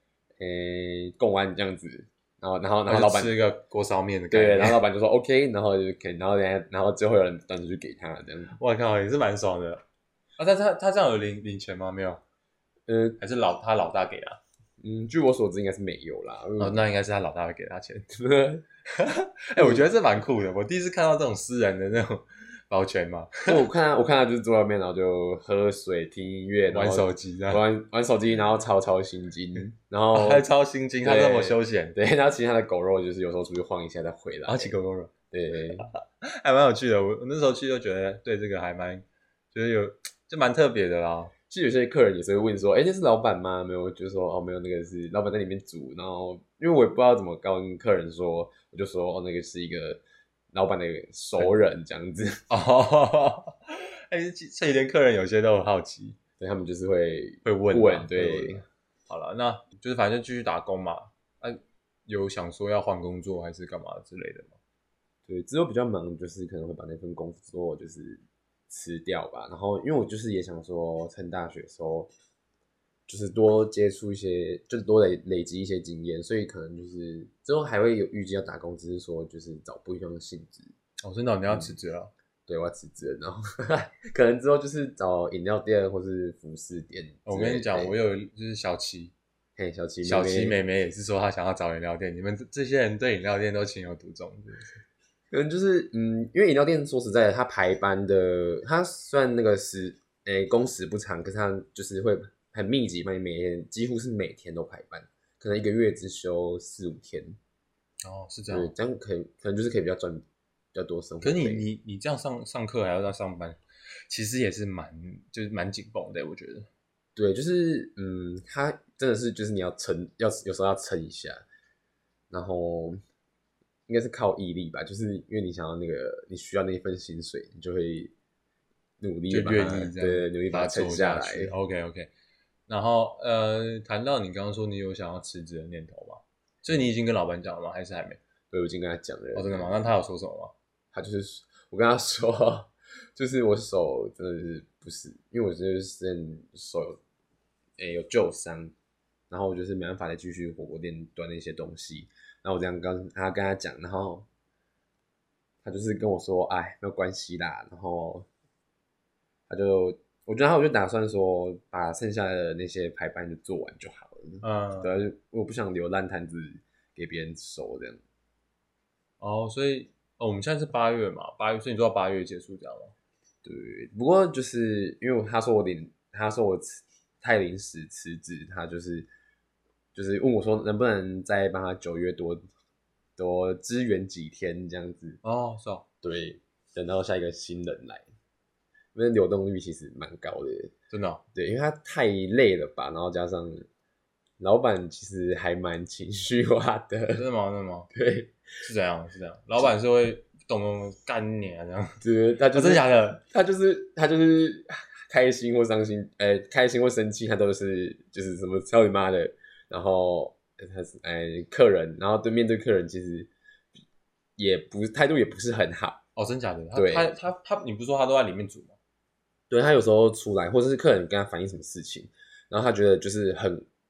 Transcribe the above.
哎贡丸这样子，然后然后然后他老就板吃一个锅烧面的概念，对，然后老板就说 OK，然后就可以，然后人家然后最后有人端出去给他这样子。我靠，也是蛮爽的。啊，但他他这样有领领钱吗？没有，呃还是老他老大给啊？嗯，据我所知应该是没有啦。哦，嗯那应该是他老大会给他钱。 哎、我觉得这蛮酷的。我第一次看到这种私人的那种 保全嘛，因为我看他，我看他就是坐外面，然后就喝水、听音乐、然后 玩手机啊这样，玩玩手机，然后操操心经，然后 哦他超心惊，他对这么休闲，对，然后其他的狗肉就是有时候出去晃一下再回来。然后骑狗狗肉，对，还蛮有趣的。我我那时候去就觉得对这个还蛮，就是有就蛮特别的啦。其实有些客人也是会问说：“哎、那是老板吗？”没有，我就说：“哦，没有，那个是老板在里面煮。”然后因为我也不知道怎么跟客人说，我就说：“哦，那个是一个老板的熟人这样子。哦， 哎、其所以连客人有些都很好奇，所以他们就是会会问啊问，会对问，好了，那就是反正就继续打工嘛。啊，有想说要换工作还是干嘛之类的吗？对，之后比较忙，就是可能会把那份工作就是辞掉吧。然后，因为我就是也想说，趁大学的时候，就是多接触一些，就是多累累积一些经验，所以可能就是之后还会有预计要打工，只是说就是找不一样的性质。哦，真的哦、你要辞职了？对，我要辞职了，然后 可能之后就是找饮料店或是服饰店之类的。我跟你讲，我有有就是小齐，嘿小七妹妹小齐妹妹也是说她想要找饮料店。你们这这些人对饮料店都情有独钟，是不是可能就是嗯，因为饮料店说实在的，它排班的，它虽然那个时诶、工时不长，可是它就是会很密集嘛，你每天几乎是每天都排班，可能一个月只休四五天，哦，是这对，样。这样可以可能就是可以比较赚比较多生活可费。是你你你这样上上课还要再上班，其实也是蛮就是蛮紧绷的，我觉得。对，就是嗯，它真的是就是你要撑，要有时候要撑一下，然后应该是靠毅力吧，就是因为你想要那个你需要那一份薪水，你就会努力就把愿它意这样，对，努力把它做撑下来。去 OK OK，然后呃，谈到你刚刚说你有想要辞职的念头吗？所以你已经跟老板讲了吗？还是还没？对，我已经跟他讲了。哦，真的吗？那他有说什么吗？他就是我跟他说， 就是我手真的是不是，因为我就是之前手有诶、有旧伤，然后我就是没办法再继续火锅店端那些东西。然后我这样跟他跟他讲，然后他就是跟我说：“哎，没有关系啦。”然后他就我觉得他我就打算说，把剩下的那些排班就做完就好了。嗯，对啊，就我不想留烂摊子给别人收这样。哦，所以哦，我们现在是八月嘛，八月，所以你说八月结束这样吗？对，不过就是因为他说我临，他说我辞太临时辞职，他就是就是问我说能不能再帮他九月多多支援几天这样子。哦，是哦，对，等到下一个新人来，因为流动率其实蛮高的。真的哦、对，因为他太累了吧，然后加上老板其实还蛮情绪化 真的， 的吗？真的吗？对，是这样，是这样，老板是会动不动干你啊这样， 啊就是他就是 真的假的？他就是他就是开心或伤心，呃、开心或生气，他都是就是什么操你妈的，然后呃他是哎客人，然后对面对客人其实也不态度也不是很好，哦，真假的？他对他他他，你不是说他都在里面煮吗？对他有时候出来或者是客人跟他反映什么事情，然后他觉得就是很